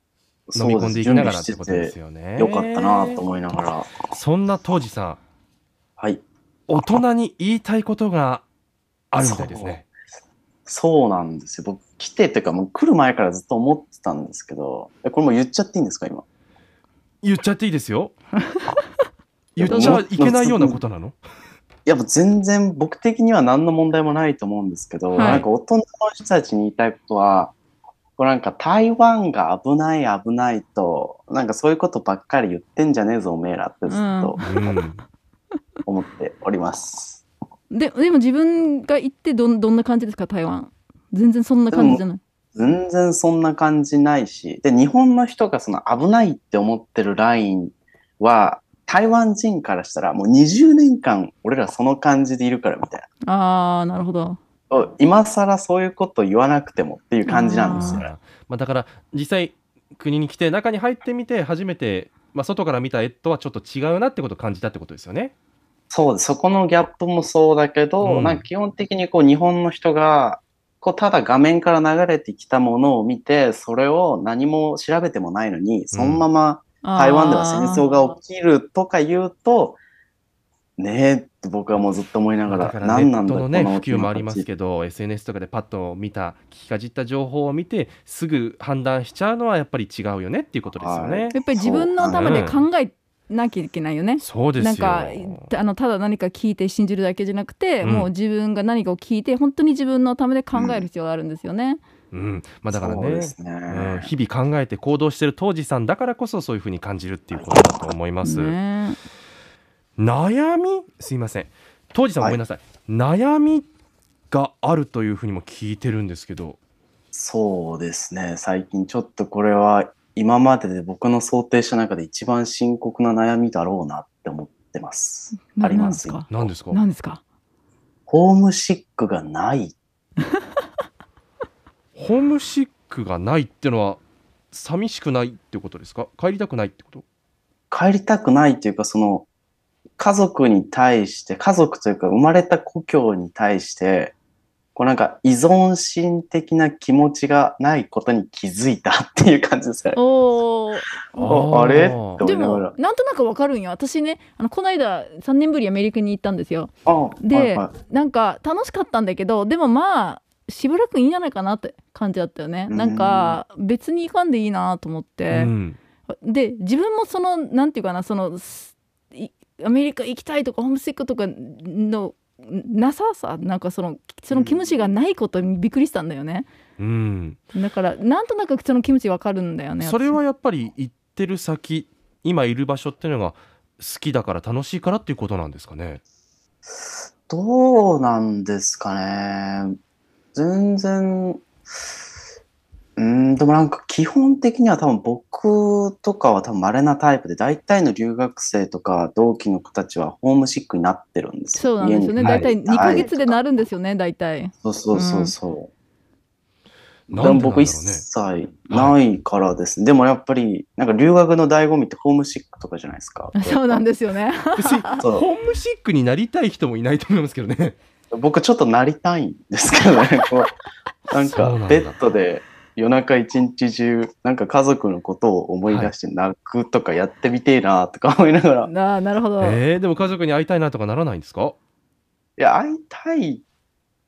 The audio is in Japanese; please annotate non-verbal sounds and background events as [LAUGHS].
飲み込んでいきながらってことですよ。よね。よかったなと思いながら。そんな当時さん、はい。大人に言いたいことがあるみたいですね。そうなんですよ。僕、来てっていうか、もう来る前からずっと思ってたんですけど、えこれもう言っちゃっていいんですか、今。言っちゃっていいです [LAUGHS] よ。言っちゃいけないようなことなの。いや、もう全然僕的には何の問題もないと思うんですけど、はいなんか大人の人たちに言いたいことは、こうなんか台湾が危ない危ないと、なんかそういうことばっかり言ってんじゃねえぞ、おめえらってずっとうん。思っております。ででも自分が行ってどんどんな感じですか台湾全然そんな感じじゃない全然そんな感じないし、で、日本の人がその危ないって思ってるラインは、台湾人からしたらもう20年間俺らその感じでいるからみたいな。ああなるほどお今更そういうこと言わなくてもっていう感じなんですあよ。ーまあ、だから実際国に来て中に入ってみて初めて、まあ、外から見た絵とはちょっと違うなってことを感じたってことですよね。そうです。そこのギャップもそうだけど、うんなんか基本的にこう日本の人が、こうただ画面から流れてきたものを見て、それを何も調べてもないのに、そのまま台湾では戦争が起きるとか言うと、ねえって僕はもうずっと思いながだら、から何ネなんットだろのう、ねこ普の及もありますけど SNS とかでパッと見た聞きかじった情報を見てすぐ判断しちゃうのはやっぱり違うよねっていうことですよね。はいやっぱり自分の頭で考えなきゃいけないよね。そうですよなんかあのただ何か聞いて信じるだけじゃなくて、うんもう自分が何かを聞いて本当に自分の頭で考える必要があるんですよね。うんまあ、だからそうねですね。うん、日々考えて行動してる当時さんだからこそそういうふうに感じるっていうことだと思います。ね悩みすいません当時さんごはいめんなさい、悩みがあるというふうにも聞いてるんですけどそうですね。最近ちょっとこれは今までで僕の想定した中で一番深刻な悩みだろうなって思ってます。なありますなんですか。何ですか何ですか。ホームシックがない。ホームシックがないってのは寂しくないってことですか帰りたくないってこと帰りたくないというか、その、家族に対して、家族というか生まれた故郷に対して、こうなんか依存心的な気持ちがないことに気づいたっていう感じですかね。おーああれーどうでだかもらなんとなくわかるんよ。私ねあのこの間3年ぶりアメリカに行ったんですよ。あで、はいはいなんか楽しかったんだけどでもまあしばらくいいんじゃないかなって感じだったよね。うんなんか別に行かんでいいなと思って。うんで自分もそのなんていうかなそのすいアメリカ行きたいとかホームシックとかのなささなんかそのその気持ちがないことにびっくりしたんだよね、うんだからなんとなくその気持ちわかるんだよねそれはやっぱり行ってる先今いる場所っていうのが好きだから楽しいからっていうことなんですかねどうなんですかね。全然、うーん、でもなんか基本的には多分僕とかは多分稀なタイプで、大体の留学生とか同期の子たちはホームシックになってるんですそうなんですよね家大体2ヶ月でなる。るんですよね大体。そうそうそうそう。なでんでなんもだろうね僕一切ないからですね。でもやっぱり、なんか留学の醍醐味ってホームシックとかじゃないですか [LAUGHS] そうなんですよね別にそうホームシックになりたい人もいないと思いますけどね僕ちょっとなりたいんですけどね。こうなんそうなんかだベッドで夜中一日中、なんか家族のことを思い出して泣くとかやってみてえなとか思いながら、いなあなるほど、 [LAUGHS] えー、でも家族に会いたいなとかならないんですかや、会いたい